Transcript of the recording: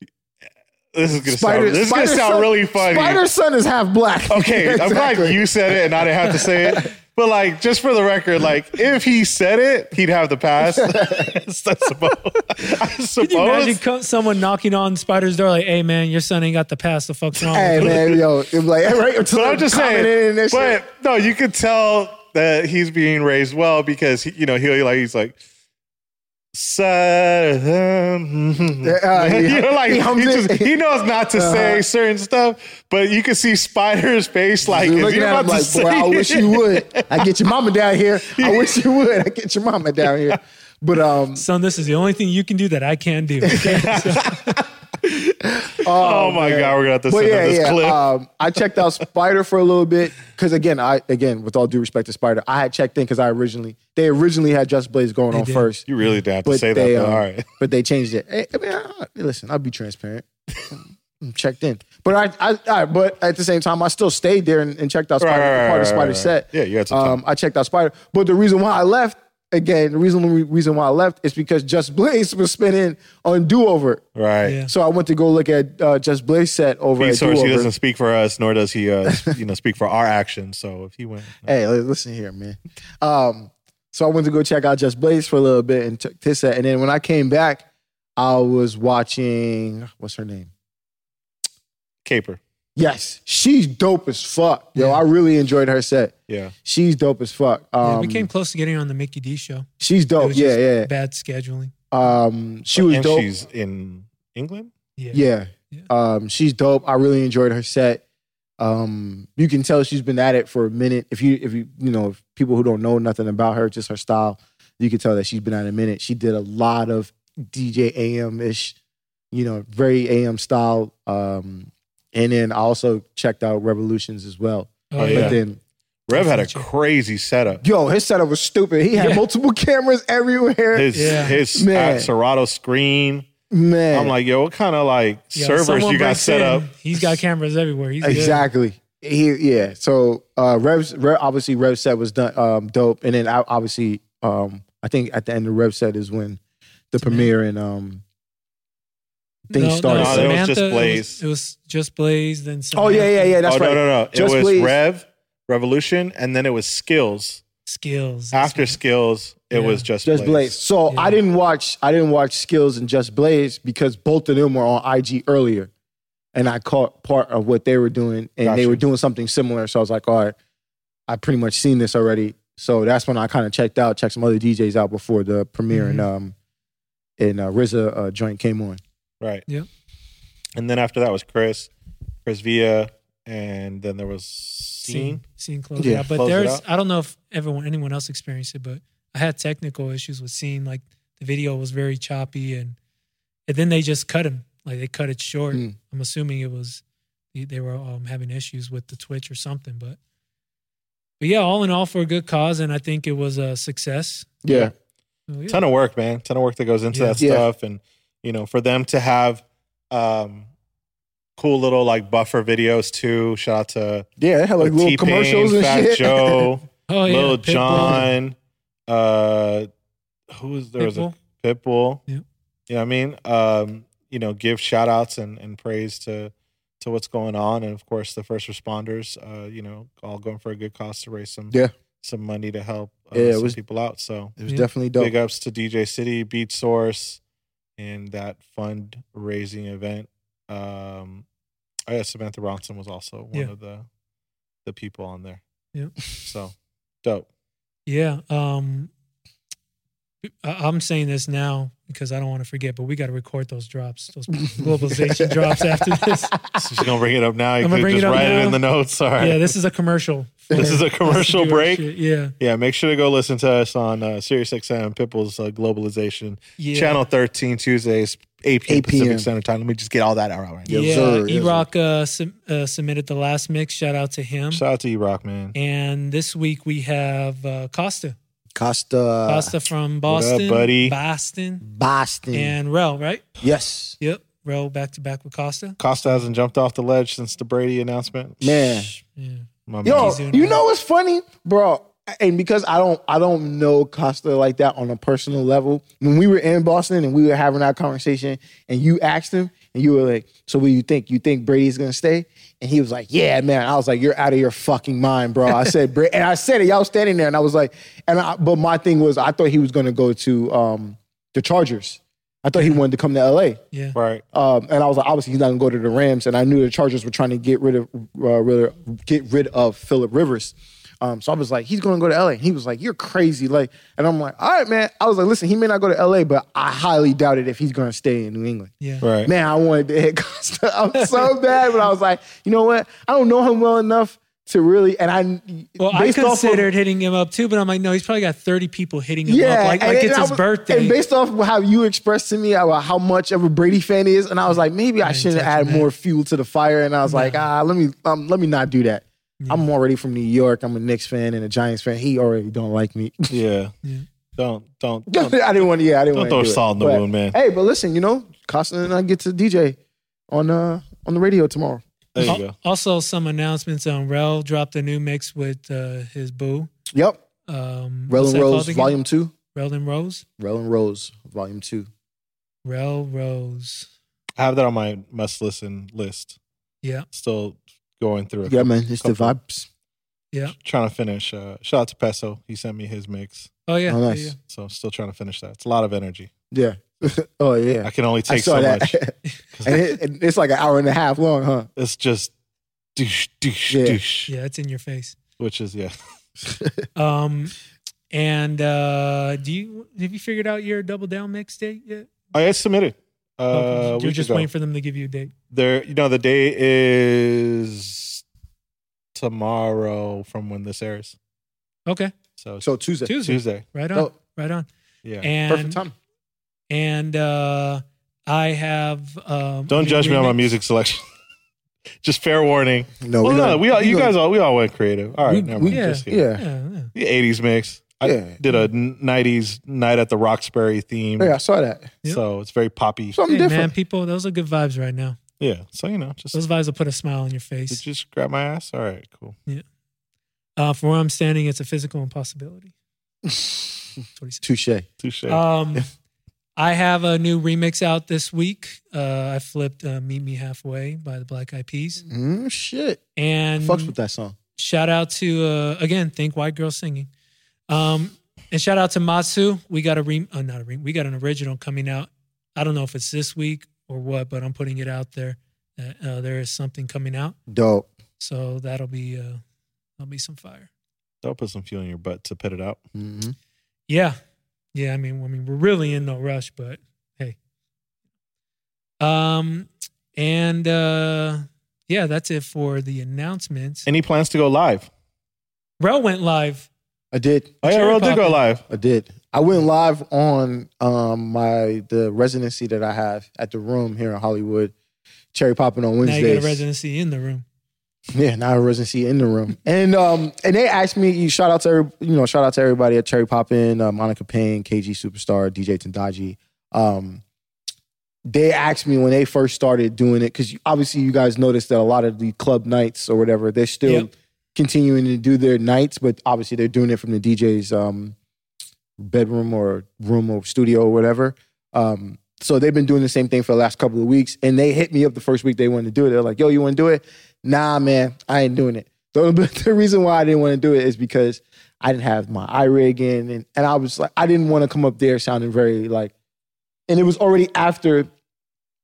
This is gonna sound. This is Spider's gonna sound son- really funny. Spider's son is half black. Okay, I'm glad you said it and I didn't have to say it. But like, just for the record, like if he said it, he'd have the pass. It's not suppo- I Could you imagine suppose. co- someone knocking on Spider's door like, "Hey man, your son ain't got the pass. The fuck's wrong?" Hey with you?" man, yo, it was like hey, right. But I'm just saying. But no, you could tell that he's being raised well because he, you know he like he's like. Southern. Yeah, uh, he- you know, like he he, hummed it. Uh-huh. just, he knows not to say certain stuff, but you can see Spider's face like You're if looking you're at about him to like, say boy, I wish it- you would. I get your mama down here. I wish you would. I get your mama down here. But um, Son, this is the only thing you can do that I can do. Oh, my man. god, we're gonna have to But send yeah, out this yeah. clip. Um, I checked out Spider for a little bit because again, I again with all due respect to Spider, I had checked in because I originally they originally had Just Blaze going They on did. first, You really didn't have to But say they, that. Though. um, All right. but they changed it. Hey, I mean, I- I- listen, I'll be transparent. I'm checked in, but I, I, I but at the same time, I still stayed there and, and checked out Spider Right, right, part of right, Spider right, set. right. Yeah, you had some time. Um, I checked out Spider, but the reason why I left again, the reason reason why I left is because Just Blaze was spinning on Do Over. Right. Yeah. So I went to go look at uh, Just Blaze set over He, at source, Do he Over. doesn't speak for us, nor does he, uh, you know, speak for our actions. So if he went, uh, Hey, li- listen here, man. Um, so I went to go check out Just Blaze for a little bit and took this set. And then when I came back, I was watching what's her name? caper. Yes, she's dope as fuck. Yo, I really enjoyed her set. Yeah. She's dope as fuck. Um, yeah, we came close to getting on the Mickey D show. she's It dope. was Yeah, just yeah. Bad scheduling. Um, she was and dope. she's in England. Yeah. Yeah. Yeah. Um, she's dope. I really enjoyed her set. Um, you can tell she's been at it for a minute. If you if you you know if people who don't know nothing about her, just her style, you can tell that she's been at it a minute. She did a lot of DJ AM ish, you know, very AM style. Um, and then I also checked out Revolutions as well. Oh, Oh, yeah. But then, Rev had a Gotcha. crazy setup. yo, his setup was stupid. He had Yeah. multiple cameras everywhere. His Yeah. his Man. uh, Serato screen. Man, I'm like, yo, what kind of like Yeah, servers someone you got breaks set in, up? He's got cameras everywhere. He's good. Exactly. He, yeah. So uh, Rev's Rev, obviously Rev set was done um, dope, and then I, obviously um, I think at the end of Rev set is when the premiere and um, things started. no, that was just Samantha, it Blaze. It was just Blaze. Then oh yeah, yeah, Samantha. yeah. That's oh right. no, no, no! Just it was Blaze. Rev Revolution, and then it was Skills. Skills. After Skills, it Yeah. was just Just Blaze. So Yeah. I didn't watch I didn't watch Skills and Just Blaze because both of them were on IG earlier, and I caught part of what they were doing, and they Gotcha. were doing something similar. So I was like, all right, I pretty much seen this already. So that's when I kind of checked out, checked some other DJs out before the premiere and Mm-hmm. um and uh, RZA uh, joint came on. Right. Yeah. And then after that was Chris, Chris Villa, and then there was Scene. scene scene close Yeah, yeah, But close it there's out. I don't know if everyone anyone else experienced it, but I had technical issues with scene. Like the video was very choppy, and and then they just cut him. Like they cut it short. Hmm. Mm. I'm assuming it was they- they were um, having issues with the Twitch or something. But but yeah, all in all, for a good cause, and I think it was a success. Yeah. So, yeah. ton of work, man. Ton of work that goes into Yeah. that Yeah. stuff, and you know, for them to have um, cool little like buffer videos too. Shout out to Yeah, they had like like, little T-Pain, commercials and Fat shit. Joe, oh yeah, Lil Pitbull. John, uh, who was there was Pitbull. a Pitbull. Yeah. You know what I mean? Um, you know, give shout outs and, and praise to to what's going on. And of course the first responders, uh, you know, all going for a good cause to raise some Yeah. some money to help uh, Yeah, it some was- people out. So it was Yeah. definitely dope. Big ups to DJ City, Beat Source, and that fundraising event. Um, I guess Samantha Ronson was also one Yeah. of the the people on there. Yeah. So dope. Yeah. Um, I- I'm saying this now because I don't want to forget, but we got to record those drops, those globalization drops after this. She's gonna bring it up now. You I'm could gonna bring just it up write it now. in the notes. All right. Yeah, Yeah, this is a commercial. This is a us to commercial do our break? shit. Yeah. make sure to go listen to us on uh, SiriusXM Pipples uh, Globalization Yeah. Channel 13 Tuesdays 8 p.m. 8 p.m. Pacific Standard Time. Let me just get all that out right now. Yeah, sir, yeah. yes, E-Rock uh, sub- uh, submitted the last mix. Shout out to him. Shout out to you, Rock man. And this week we have uh, Costa. Costa, Costa from Ah, what up, Boston. buddy? Boston. Boston. And Rel, right? yes, Yep. Rel back to back with Costa. Costa hasn't jumped off the ledge since the Brady announcement. man. Yeah. My Yo, man. He's doing you well. know what's funny, bro? And because I don't, I don't know Costa like that on a personal level. When we were in Boston and we were having our conversation, and you asked him, and you were like, "So what do you think? You think Brady's gonna stay?" And he was like, "Yeah, man." I was like, "You're out of your fucking mind, bro." I said, Bra- and I said it. Y'all was standing there, and I was like, and I, but my thing was, I thought he was gonna go to um, the Chargers. I thought he wanted to come to LA. Yeah. Right. Um, and I was like, obviously he's not gonna go to the Rams, and I knew the Chargers were trying to get rid of uh, rid of- get rid of Philip Rivers. Um, so I was like, he's gonna go to LA. And he was like, you're crazy, like. And I'm like, all right, man. I was like, listen, he may not go to LA, but I highly doubt it if he's gonna stay in New England. Yeah. Right. Man, I wanted to hit Costa. I'm so bad, but I was like, you know what? I don't know him well enough to really. And I Well, based I off of- considered hitting him up too, but I'm like, no, he's probably got 30 people hitting him up. Like, and- like and it's I his was- birthday. And based off of how you expressed to me about how much of a Brady fan he is, and I was like, maybe I ain't shouldn't touching add that. more fuel to the fire. And I was like, ah, let me um, let me not do that. I'm already from New York. I'm a Knicks fan and a Giants fan. He already don't like me. Yeah. Yeah. Don't don't I don't didn't want to. Yeah, I didn't want Don't throw to salt in the but, wound, man. Hey, but listen, you know, Costa and I get to DJ on uh on the radio tomorrow. there you Al- go. Also, some announcements. Um, Rel dropped a new mix with uh, his boo. Yep, Um, Rel what's and that called Rose again? Volume Two. Rel and Rose. Rel and Rose Volume Two. Rel Rose. I have that on my must listen list. Yeah. Still going through it. Yeah, man, it's the Couple. vibes. Yeah. Trying to finish. Uh, shout out to Peso. He sent me his mix. Oh yeah. Oh, yeah, nice. yeah. So still trying to finish that. It's a lot of energy. Yeah. oh yeah. I can only I take saw so that. much. and, it, and it's like an hour and a half long, huh? It's just douche, douche, Yeah. douche. Yeah, it's in your face. Which is yeah. Um, and uh, do you have you figured out your double down mix date yet? I it's submitted. Uh, Oh, we you're just waiting for them to give you a date. there. You know the day is tomorrow from when this airs. Okay, So, it's So Tuesday. Tuesday. Tuesday. Right on. Oh. Right on. Yeah. And Perfect time. and uh, I have. Um, Don't new judge me on my remix. music selection. just fair warning. No, well, no, gonna- we all, we you gonna- guys all, we all went creative. All right, We- never we- mind. yeah. Just kidding. Yeah. Yeah, yeah. The 80s mix. I Yeah. did a n- 90s night at the Roxbury theme. Yeah, I saw that. Yeah. So it's very poppy. Something Hey, man, different. people, those are good vibes right now. Yeah. So, you know, just Those vibes will put a smile on your did face. you just grab my ass. All right, cool. Uh, from where I'm standing, it's a physical impossibility. That's what he said. Touche. Touche. Um, I have a new remix out this week. Uh, I flipped uh, "Meet Me Halfway" by the Black Eyed Peas, Mm, shit. and Fucks with that song. shout out to uh, again think white girl singing um and shout out to matsu we got a re uh, not a re we got an original coming out i don't know if it's this week or what but i'm putting it out there that uh, there is something coming out Dope. so that'll be uh that'll be some fire Don't put some fuel in your butt to pit it out. Mhm. yeah yeah i mean i mean we're really in no rush but hey um and uh yeah that's it for the announcements Any plans to go live? rel went live I did. Oh, yeah, Sure, Roll did go Papa. live. I did. I went live on um my the residency that I have at the room here in Hollywood. Cherry popping on now Wednesdays. you got a residency in the room Yeah, now a residency in the room. And um and they asked me, you shout out to every, you know, shout out to everybody at Cherry Poppin, uh, Monica Payne, KG Superstar, DJ Tendaji. Um they asked me when they first started doing it cuz obviously you guys noticed that a lot of the club nights or whatever, they're still Yep. continuing to do their nights, but obviously they're doing it from the DJ's um bedroom or room or studio or whatever. Um, so they've been doing the same thing for the last couple of weeks, and they hit me up the first week they wanted to do it. They're like, "Yo, you want to do it?" Nah, man, I ain't doing it. The, the reason why I didn't want to do it is because I didn't have my eye rig in, and, and I was like, I didn't want to come up there sounding very like, and it was already after